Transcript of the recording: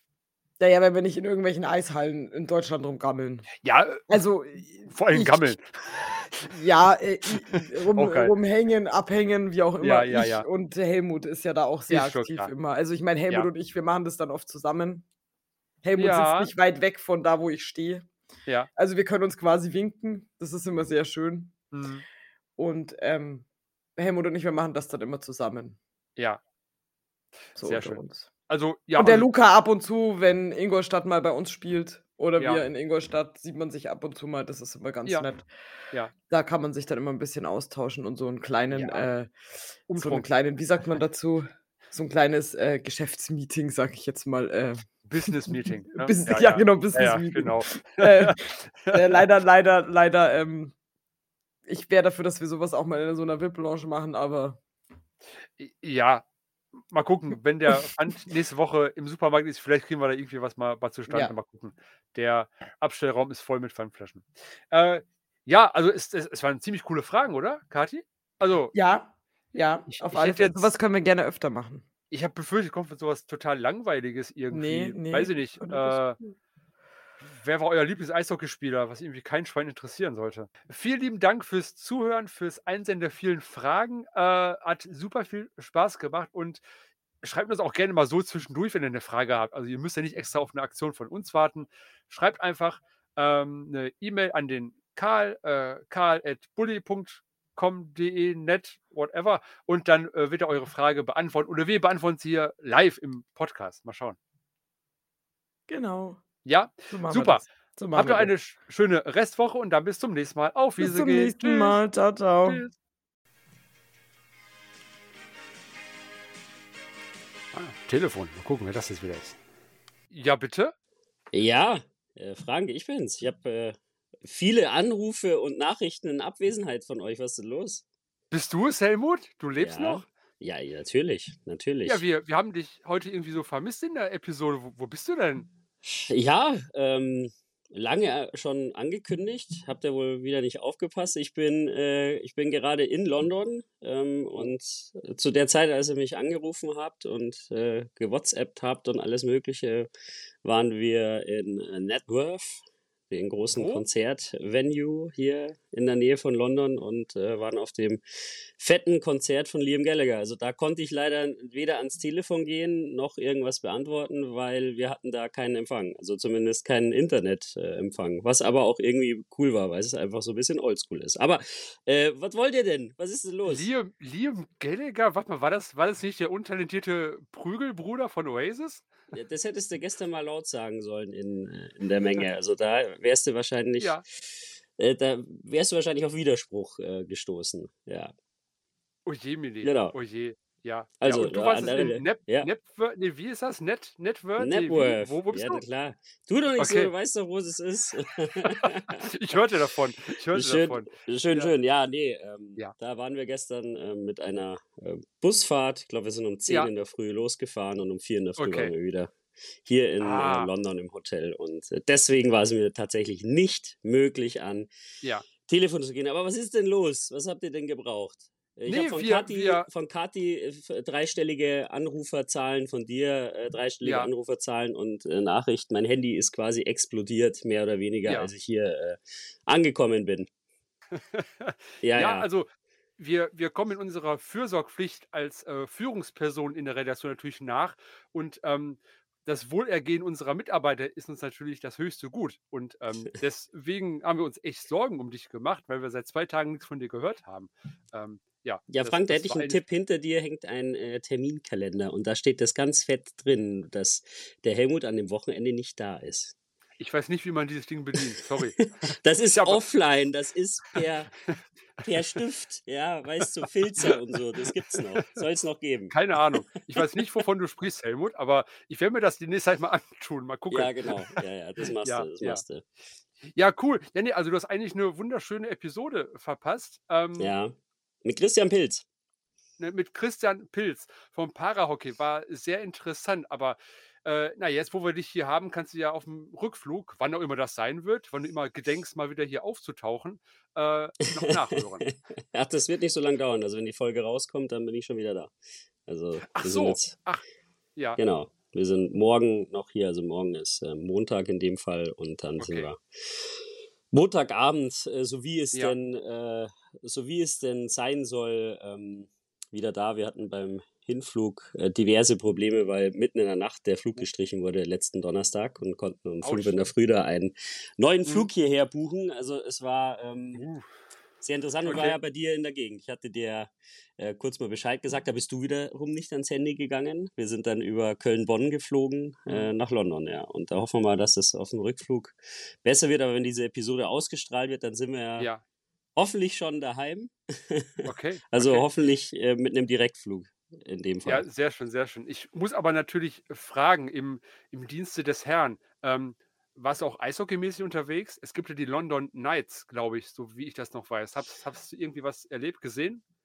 Na ja, wenn wir nicht in irgendwelchen Eishallen in Deutschland rumgammeln. Ja, äh, Also, vor allem ich gammeln. Ja, äh, rum, Auch geil. rumhängen, abhängen, wie auch immer. Ja, ja, ich ja. und Helmut ist ja da auch sehr Ist aktiv immer. Also ich meine, Helmut Ja. und ich, wir machen das dann oft zusammen. Helmut Ja. sitzt nicht weit weg von da, wo ich stehe. Ja. Also wir können uns quasi winken. Das ist immer sehr schön. Mhm. Und ähm, Helmut und ich, wir machen das dann immer zusammen. Ja. So Sehr schön. uns. Also, ja. und der also- Luca ab und zu, wenn Ingolstadt mal bei uns spielt oder Ja. wir in Ingolstadt, sieht man sich ab und zu mal. Das ist immer ganz Ja. nett. Ja. Da kann man sich dann immer ein bisschen austauschen und so einen kleinen, Ja. äh, so einen kleinen, wie sagt man dazu? So ein kleines äh, Geschäftsmeeting, sag ich jetzt mal. Äh, Business Meeting. Ne? Bus- ja, genau, Business Meeting. genau. äh, äh, leider, leider, leider, ähm, ich wäre dafür, dass wir sowas auch mal in so einer VIP-Lounge machen, aber Ja, mal gucken, wenn der Pfand nächste Woche im Supermarkt ist, vielleicht kriegen wir da irgendwie was mal, mal zustande. Ja. Mal gucken. Der Abstellraum ist voll mit Pfandflaschen. Äh, ja, also es, es, es waren ziemlich coole Fragen, oder, Kathi? Also, ja, ja, Ich- auf alle Fälle. Sowas können wir gerne öfter machen. ich habe befürchtet, kommt mit sowas total Langweiliges irgendwie. Nee, nee. Weiß ich nicht. Äh, wer war euer Lieblings-Eishockeyspieler, was irgendwie kein Schwein interessieren sollte? Vielen lieben Dank fürs Zuhören, fürs Einsenden der vielen Fragen. Äh, hat super viel Spaß gemacht und schreibt uns auch gerne mal so zwischendurch, wenn ihr eine Frage habt. Also ihr müsst ja nicht extra auf eine Aktion von uns warten. Schreibt einfach ähm, eine E-Mail an den Karl, äh, karl.bully.com.de, net, whatever. Und dann äh, wird er eure Frage beantworten. Oder wir beantworten sie hier live im Podcast. Mal schauen. Genau. Ja, So Super. So habt ihr eine sch- schöne Restwoche und dann bis zum nächsten Mal. Auf Bis Wiedersehen. zum nächsten Tschüss. Mal. Ciao, ciao. Tschüss. Ah, Telefon. Mal gucken, wer das jetzt wieder ist. Ja, bitte? Ja, äh, Frank, ich bin's. Ich habe äh, viele Anrufe und Nachrichten in Abwesenheit von euch. Was ist denn los? Bist du es, Helmut? Du lebst ja. noch? Ja, ja, natürlich, natürlich. Ja, wir, wir haben dich heute irgendwie so vermisst in der Episode. Wo, wo bist du denn? Ja, ähm, lange schon angekündigt. Habt ihr wohl wieder nicht aufgepasst. Ich bin, äh, ich bin gerade in London ähm, und zu der Zeit, als ihr mich angerufen habt und äh, gewhatsappt habt und alles Mögliche, waren wir in Networth, den großen Wo? Konzertvenue hier in der Nähe von London und äh, waren auf dem fetten Konzert von Liam Gallagher. Also da konnte ich leider weder ans Telefon gehen noch irgendwas beantworten, weil wir hatten da keinen Empfang. Also zumindest keinen Internetempfang. was aber auch irgendwie cool war, weil es einfach so ein bisschen oldschool ist. Aber äh, was wollt ihr denn? Was ist denn los? Liam, Liam Gallagher? Warte mal, war das, war das nicht der untalentierte Prügelbruder von Oasis? Ja, Das hättest du gestern mal laut sagen sollen in, äh, in der Menge. Also da wärst du wahrscheinlich, Ja. Äh, da wärst du wahrscheinlich auf Widerspruch äh, gestoßen. Ja. Oh je, Mili. Genau. Oh je. Ja. Also, ja, du da warst andere- in Nep, ja. Nepworth, nee, wie ist das? Net, Networth? Nee? Networth. Wo, wo bist ja, du? klar. Tu doch nicht so, Okay. du weißt doch, wo es ist. ich hörte davon. Ich hörte Schön, davon. schön, Ja. schön. Ja, nee, ähm, Ja. da waren wir gestern ähm, mit einer äh, Busfahrt. Ich glaube, wir sind um 10 Ja. in der Früh losgefahren und um 4 in der Früh Okay. waren wir wieder hier in Ah. äh, London im Hotel. Und äh, deswegen war es mir tatsächlich nicht möglich, an Ja. Telefon zu gehen. Aber was ist denn los? Was habt ihr denn gebraucht? Ich Nee, habe von wir- Kathi, wir- von Kathi äh, dreistellige Anruferzahlen, von dir äh, dreistellige Ja. Anruferzahlen und äh, Nachrichten. Mein Handy ist quasi explodiert, mehr oder weniger, Ja. als ich hier äh, angekommen bin. Ja, Ja, also wir, wir kommen in unserer Fürsorgpflicht als Führungsperson in der Redaktion natürlich nach und ähm, das Wohlergehen unserer Mitarbeiter ist uns natürlich das höchste Gut. Und ähm, deswegen haben wir uns echt Sorgen um dich gemacht, weil wir seit zwei Tagen nichts von dir gehört haben. Ähm, ja, Ja, das- Frank, da hätte ich einen Tipp. Hinter dir hängt ein äh, Terminkalender und da steht das ganz fett drin, dass der Helmut an dem Wochenende nicht da ist. Ich weiß nicht, wie man dieses Ding bedient. Sorry. Das ist Ja, offline, das ist per, per Stift, ja, weißt du, Filzer und so, das gibt's noch, soll es noch geben. Keine Ahnung. Ich weiß nicht, wovon du sprichst, Helmut, aber ich werde mir das die nächste Zeit mal antun. Mal gucken. Ja, genau, ja, ja, das machst Ja, du, das ja. machst du. Ja, cool. Ja, nee, also du hast eigentlich eine wunderschöne Episode verpasst. Ähm, Ja, mit Christian Pilz. ne, mit Christian Pilz vom Parahockey. War sehr interessant, aber äh, na, jetzt, wo wir dich hier haben, kannst du ja auf dem Rückflug, wann auch immer das sein wird, wann du immer gedenkst, mal wieder hier aufzutauchen, äh, noch nachhören. Ach, das wird nicht so lange dauern, also wenn die Folge rauskommt, dann bin ich schon wieder da. Also, Ach wir sind so. jetzt, Ach, ja. Genau. Wir sind morgen noch hier, also morgen ist äh, Montag in dem Fall und dann sind Okay. wir Montagabend, äh, so wie es Ja. denn, äh, so wie es denn sein soll, ähm, wieder da. Wir hatten beim Hinflug äh, diverse Probleme, weil mitten in der Nacht der Flug gestrichen wurde letzten Donnerstag und konnten um fünf in der Früh da einen neuen Mhm. Flug hierher buchen. Also es war ähm, Uh, sehr interessant und war Okay. ja bei dir in der Gegend. Ich hatte dir äh, kurz mal Bescheid gesagt, da bist du wiederum nicht ans Handy gegangen. Wir sind dann über Köln-Bonn geflogen äh, Mhm. nach London, ja. Und da hoffen wir mal, dass es auf dem Rückflug besser wird. Aber wenn diese Episode ausgestrahlt wird, dann sind wir ja, ja, hoffentlich schon daheim. okay. Also okay. hoffentlich äh, mit einem Direktflug in dem Ja, Fall. sehr schön, sehr schön. Ich muss aber natürlich fragen, im, im Dienste des Herrn, ähm, warst du auch eishockeymäßig unterwegs? Es gibt ja die London Knights, glaube ich, so wie ich das noch weiß. Hast, hast du irgendwie was erlebt, gesehen?